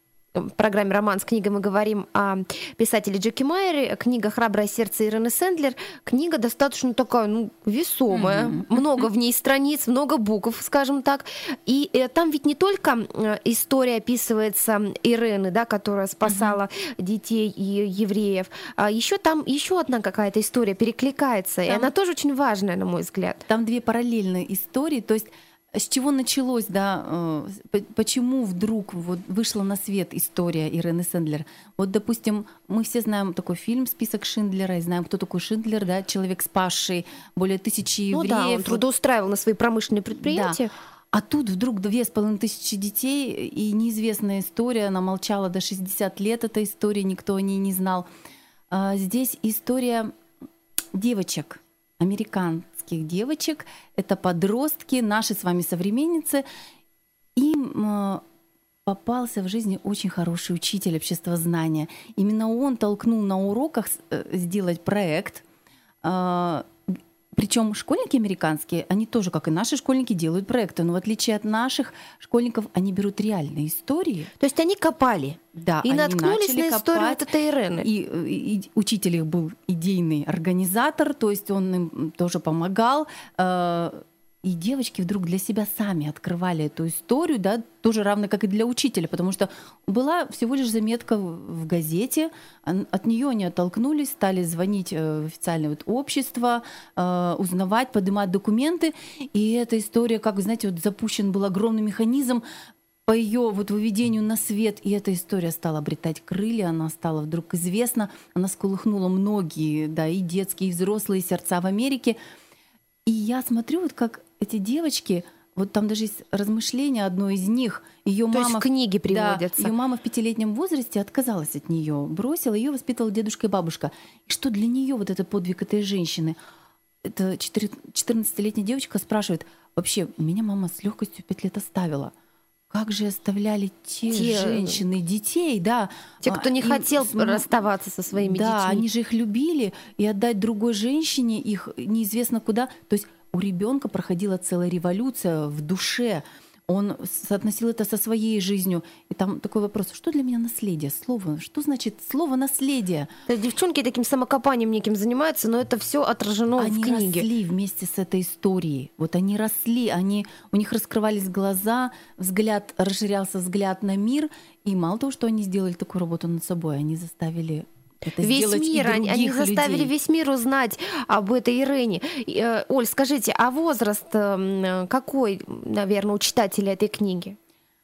в программе «Роман с книгой» мы говорим о писателе Джеки Майере. Книга «Храброе сердце» Ирины Сэндлер. Книга достаточно такая, ну, весомая. Mm-hmm. Много в ней страниц, много букв, скажем так. И э, там ведь не только э, история описывается Ирены, да, которая спасала mm-hmm. детей и евреев. А еще там еще одна какая-то история перекликается. Там... И она тоже очень важная, на мой взгляд. Там две параллельные истории. То есть с чего началось, да, э, почему вдруг вот вышла на свет история Ирены Сэндлер? Вот, допустим, мы все знаем такой фильм «Список Шиндлера» и знаем, кто такой Шиндлер, да, человек, спасший более тысячи ну, евреев. Да, он трудоустраивал на свои промышленные предприятия. Да. А тут вдруг две с половиной тысячи детей и неизвестная история, она молчала до 60 лет, эта история, никто о ней не знал. А здесь история девочек, американских девочек, это подростки, наши с вами современницы. Им э, попался в жизни очень хороший учитель обществознания. Именно он толкнул на уроках э, сделать проект. Причем школьники американские, они тоже, как и наши школьники, делают проекты, но в отличие от наших школьников, они берут реальные истории. То есть они копали. Да, и наткнулись на историю этой Ирены. И, и, и учитель их был идейный организатор, то есть он им тоже помогал. Э, и девочки вдруг для себя сами открывали эту историю, да, тоже равно как и для учителя, потому что была всего лишь заметка в газете, от нее они оттолкнулись, стали звонить э, в официальное вот общество, э, узнавать, поднимать документы, и эта история, как вы знаете, вот запущен был огромный механизм по ее вот выведению на свет, и эта история стала обретать крылья, она стала вдруг известна, она сколыхнула многие, да, и детские, и взрослые сердца в Америке. И я смотрю, вот как эти девочки, вот там даже есть размышление одно из них. Ее мама, есть книги приводятся. Да, ее мама в пятилетнем возрасте отказалась от нее, бросила, ее воспитывала дедушка и бабушка. И что для нее вот этот подвиг этой женщины? Это 14-летняя девочка спрашивает, вообще, меня мама с легкостью пять лет оставила. Как же оставляли те, те женщины детей, да. Те, кто не а, хотел расставаться со своими да, детьми. Да, они же их любили, и отдать другой женщине их неизвестно куда. То есть у ребенка проходила целая революция в душе. Он соотносил это со своей жизнью. И там такой вопрос, что для меня наследие? Слово, что значит слово наследие? Девчонки таким самокопанием неким занимаются, но это все отражено они в книге. Они росли вместе с этой историей. Вот они росли, они, у них раскрывались глаза, взгляд, расширялся взгляд на мир. И мало того, что они сделали такую работу над собой, они заставили это весь мир, они, они заставили людей. весь мир узнать об этой Ирене. Э, Оль, скажите, а возраст эм, какой, наверное, у читателя этой книги?